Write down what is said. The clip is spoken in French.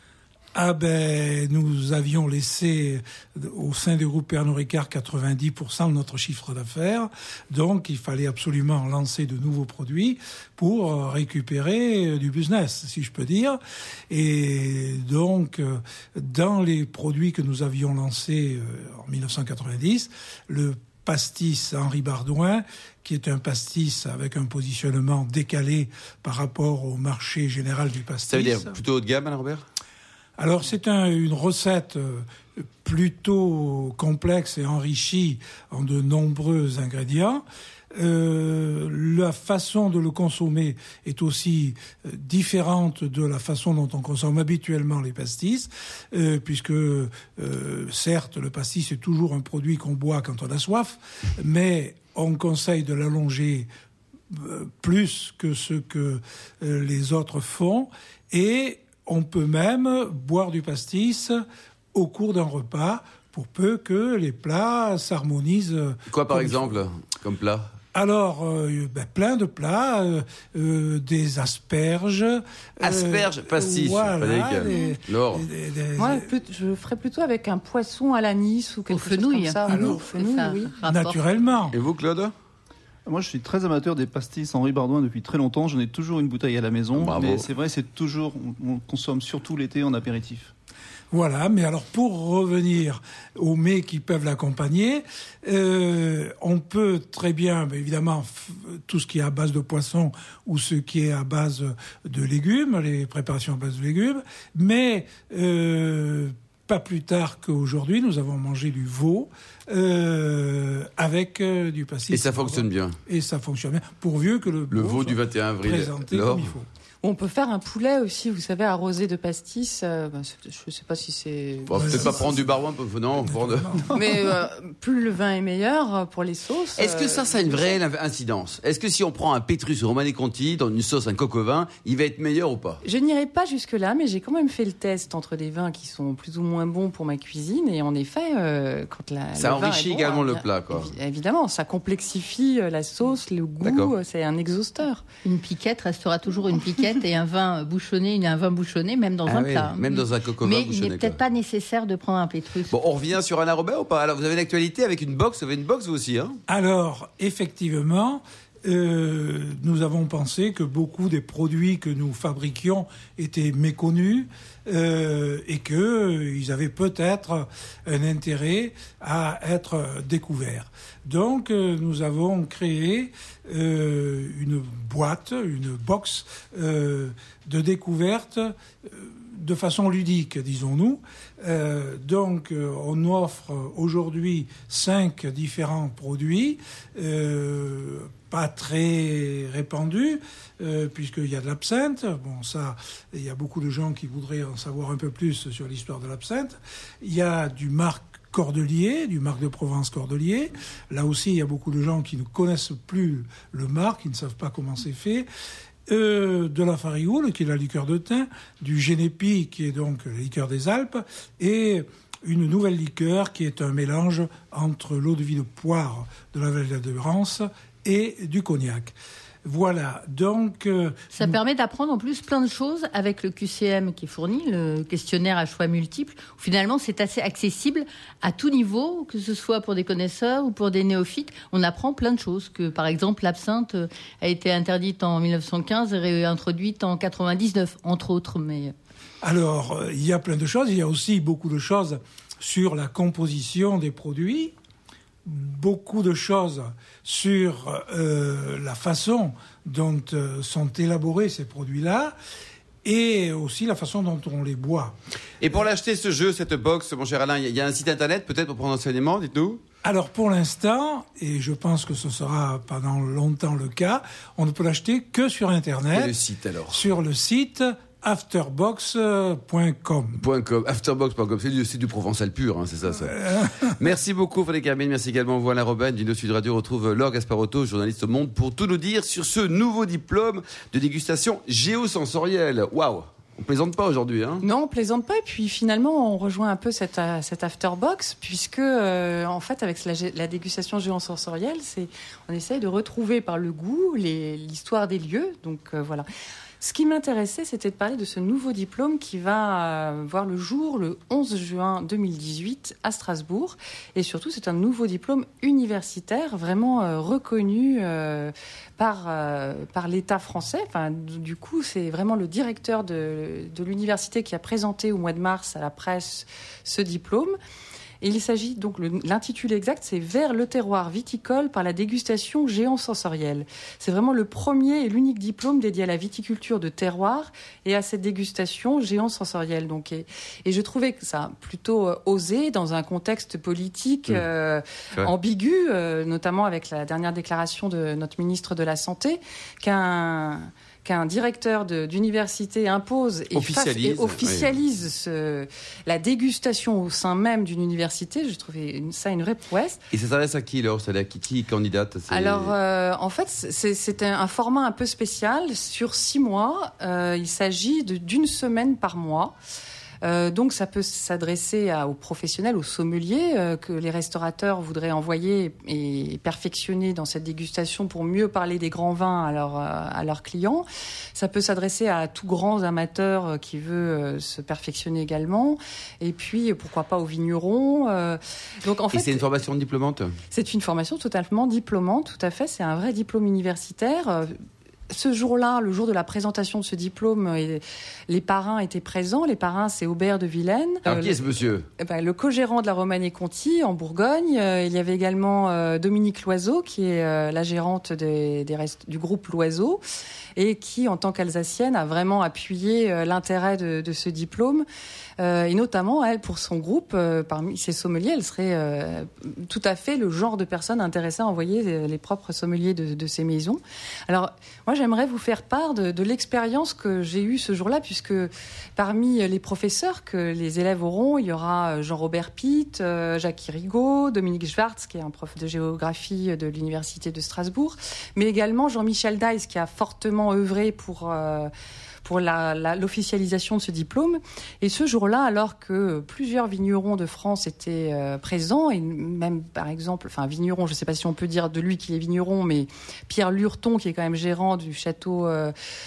Ah ben, nous avions laissé au sein du groupe Pernod Ricard 90% de notre chiffre d'affaires, donc il fallait absolument lancer de nouveaux produits pour euh, récupérer euh, du business, si je peux dire. Et donc, dans les produits que nous avions lancés en 1990, le pastis Henri Bardouin, qui est un pastis avec un positionnement décalé par rapport au marché général du pastis. Ça veut dire plutôt haut de gamme, Alain Robert Alors c'est une recette euh, plutôt complexe et enrichie en de nombreux ingrédients. Euh, la façon de le consommer est aussi euh, différente de la façon dont on consomme habituellement les pastis, euh, puisque certes le pastis est toujours un produit qu'on boit quand on a soif, mais on conseille de l'allonger plus que ce que les autres font, et on peut même boire du pastis au cours d'un repas pour peu que les plats s'harmonisent. Quoi par exemple comme plat? Alors, euh, ben, plein de plats, euh, euh, des asperges. Asperges, pastis. Voilà, Laure. Moi, je ferais plutôt avec un poisson à l'anis ou quelque chose comme ça. Alors, fenouil, oui. Naturellement. Et vous, Claude? Moi, je suis très amateur des pastis Henri Bardouin depuis très longtemps. J'en ai toujours une bouteille à la maison. Mais c'est vrai, c'est toujours, on consomme surtout l'été en apéritif. Voilà, mais alors pour revenir aux mets qui peuvent l'accompagner, euh, on peut très bien, évidemment, tout ce qui est à base de poisson ou ce qui est à base de légumes, les préparations à base de légumes, mais euh, pas plus tard qu'aujourd'hui, nous avons mangé du veau euh, avec du pastis. Et ça fonctionne bien. Et ça fonctionne bien, pourvu que le, le veau du 21 avril présenté comme il faut. On peut faire un poulet aussi, vous savez, arrosé de pastis. Euh, ben, je ne sais pas si c'est. On va peut-être pas prendre du barouin, non. Mais euh, plus le vin est meilleur euh, pour les sauces. Est-ce que ça, ça a une vraie incidence? Est-ce que si on prend un Pétrus Romane Conti dans une sauce, un coq au vin, il va être meilleur ou pas? Je n'irai pas jusque-là, mais j'ai quand même fait le test entre des vins qui sont plus ou moins bons pour ma cuisine. Et en effet, quand la. Ça enrichit également le plat, quoi. Évidemment, ça complexifie la sauce, le goût. C'est un exhausteur. Une piquette restera toujours une piquette et un vin bouchonné, un vin bouchonné, même dans ah un plat. Même dans un coco Mais il n'est peut-être pas nécessaire de prendre un pétrus. Bon, on revient sur Alain Robert ou pas? Alors, vous avez une actualité avec une box, vous avez une box vous aussi, hein? Alors, effectivement, euh, nous avons pensé que beaucoup des produits que nous fabriquions étaient méconnus euh, et qu'ils euh, avaient peut-être un intérêt à être découverts. Donc nous avons créé une boîte, une box de découverte de façon ludique, disons-nous. donc, on offre aujourd'hui cinq différents produits pas très répandu, euh, puisqu'il y a de l'absinthe. Bon, ça, il y a beaucoup de gens qui voudraient en savoir un peu plus sur l'histoire de l'absinthe. Il y a du marc Cordelier, du marc de Provence Cordelier. Là aussi, il y a beaucoup de gens qui ne connaissent plus le marc, qui ne savent pas comment c'est fait. Euh, de la farioule, qui est la liqueur de thym, du génépi, qui est donc la liqueur des Alpes, et une nouvelle liqueur qui est un mélange entre l'eau de vie de poire de la vallée de Rance et du cognac. Voilà, donc... Euh, Ça permet d'apprendre en plus plein de choses avec le QCM qui est fourni, le questionnaire à choix multiples. Où finalement, c'est assez accessible à tout niveau, que ce soit pour des connaisseurs ou pour des néophytes. On apprend plein de choses, que par exemple, l'absinthe a été interdite en 1915 et réintroduite en 99, entre autres. Mais... Alors, euh, il y a plein de choses. Il y a aussi beaucoup de choses sur la composition des produits beaucoup de choses sur euh, la façon dont euh, sont élaborés ces produits-là et aussi la façon dont on les boit. Et pour l'acheter, ce jeu, cette box, mon cher Alain, il y a un site internet peut-être pour prendre enseignement, dites-nous? Alors pour l'instant, et je pense que ce sera pendant longtemps le cas, on ne peut l'acheter que sur Internet. Et le site alors Sur le site afterbox.com. Afterbox.com, c'est du, provençal pur, hein, c'est ça, ça. merci beaucoup, Frédéric Hermine. Merci également, voilà Robin, du Sud Radio. retrouve Laure Gasparotto, journaliste au Monde, pour tout nous dire sur ce nouveau diplôme de dégustation géosensorielle. Waouh! On plaisante pas aujourd'hui, hein? Non, on plaisante pas. Et puis finalement, on rejoint un peu cette, euh, cette afterbox, puisque euh, en fait, avec la, la dégustation géosensorielle, c'est on essaye de retrouver par le goût l'histoire des lieux. Donc euh, voilà. Ce qui m'intéressait, c'était de parler de ce nouveau diplôme qui va euh, voir le jour le 11 juin 2018 à Strasbourg. Et surtout, c'est un nouveau diplôme universitaire vraiment euh, reconnu euh, par, par l'État français. Du coup, c'est vraiment le directeur de, de l'université qui a présenté au mois de mars à la presse ce diplôme il s'agit donc, l'intitulé exact, c'est Vers le terroir viticole par la dégustation géant-sensorielle. C'est vraiment le premier et l'unique diplôme dédié à la viticulture de terroir et à cette dégustation géant-sensorielle. Donc, et, je trouvais que ça plutôt euh, osé dans un contexte politique euh, ambigu, euh, notamment avec la dernière déclaration de notre ministre de la Santé, qu'un qu'un directeur d'université impose et officialise, la dégustation au sein même d'une université, je trouvais ça une vraie prouesse. Et ça s'adresse à qui alors C'est à qui, qui candidate Alors, euh, en fait, c'est un, format un peu spécial. Sur six mois, euh, il s'agit d'une semaine par mois. Euh, donc ça peut s'adresser aux professionnels, aux sommeliers euh, que les restaurateurs voudraient envoyer et perfectionner dans cette dégustation pour mieux parler des grands vins à, euh, à leurs clients. Ça peut s'adresser à tout grands amateurs qui veut se perfectionner également. Et puis pourquoi pas aux vignerons. donc en fait, et c'est une formation diplômante? C'est une formation totalement diplômante, tout à fait. C'est un vrai diplôme universitaire ce jour-là, le jour de la présentation de ce diplôme, euh, les parrains étaient présents. Les parrains, c'est Aubert de Vilaine. Alors, qui est ce monsieur? eh ben, Le co-gérant de la Romanée Conti en Bourgogne. Euh, il y avait également euh, Dominique Loiseau, qui est la gérante des, du groupe Loiseau, et qui, en tant qu'Alsacienne, a vraiment appuyé l'intérêt de, ce diplôme. Euh, et notamment, elle, pour son groupe, euh, parmi ses sommeliers, elle serait euh, tout à fait le genre de personne intéressée à envoyer les propres sommeliers de, de ces maisons. Alors, moi, j'aimerais vous faire part de, l'expérience que j'ai eue ce jour-là, puisque parmi les professeurs que les élèves auront, il y aura Jean-Robert Pitt, Jacques Rigaud, Dominique Schwartz, qui est un prof de géographie de l'Université de Strasbourg, mais également Jean-Michel Dice, qui a fortement œuvré pour pour l'officialisation de ce diplôme. Et ce jour-là, alors que plusieurs vignerons de France étaient euh, présents, et même par exemple, enfin vigneron, je ne sais pas si on peut dire de lui qu'il est vigneron, mais Pierre Lurton, qui est quand même gérant du château euh,